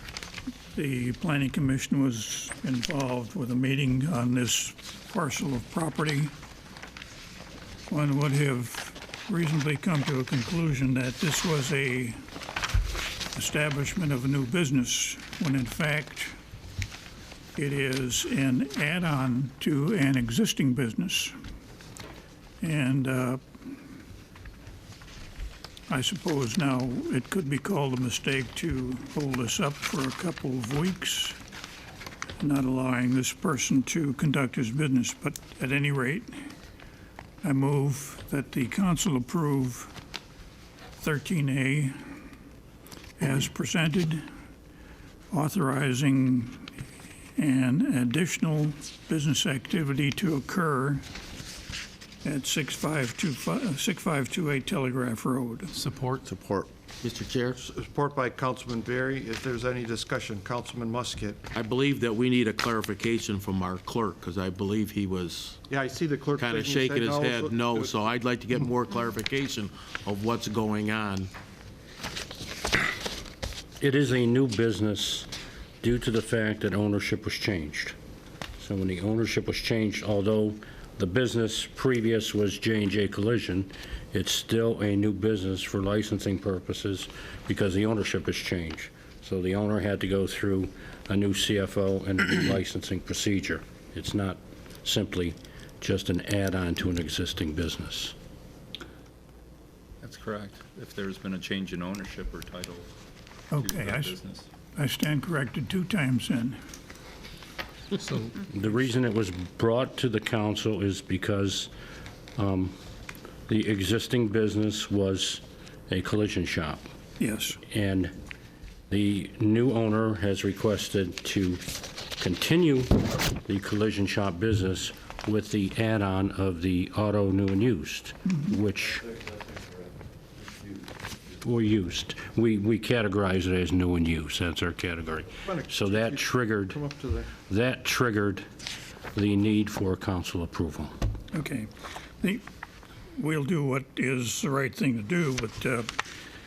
the planning commission was involved with a meeting on this parcel of property, one would have reasonably come to a conclusion that this was a establishment of a new business, when in fact, it is an add-on to an existing business. And uh, I suppose now it could be called a mistake to hold us up for a couple of weeks, not allowing this person to conduct his business. But at any rate, I move that the council approve 13A as presented, authorizing and additional business activity to occur at 6525 6528 Telegraph Road. Support? Support. Mr. Chair, Support by Councilman Barry. If there's any discussion, Councilman Musket. I believe that we need a clarification from our clerk, because I believe he was Yeah, I see the clerk. kind of shaking shaking his no, so- head no, so I'd like to get more clarification of what's going on. It is a new business due to the fact that ownership was changed. So when the ownership was changed, although the business previous was j and J Collision, it's still a new business for licensing purposes because the ownership has changed. So the owner had to go through a new CFO and a new licensing procedure. It's not simply just an add-on to an existing business. That's correct, if there's been a change in ownership or title to Okay, I that s- business. I stand corrected two times then. The reason it was brought to the council is because um, the existing business was a collision shop, Yes, and the new owner has requested to continue the collision shop business with the add-on of the auto new and used, which, or used. We we categorize it as new and used, that's our category. So that triggered Come up to the. that triggered the need for council approval. okay. The- We'll do what is the right thing to do, but uh,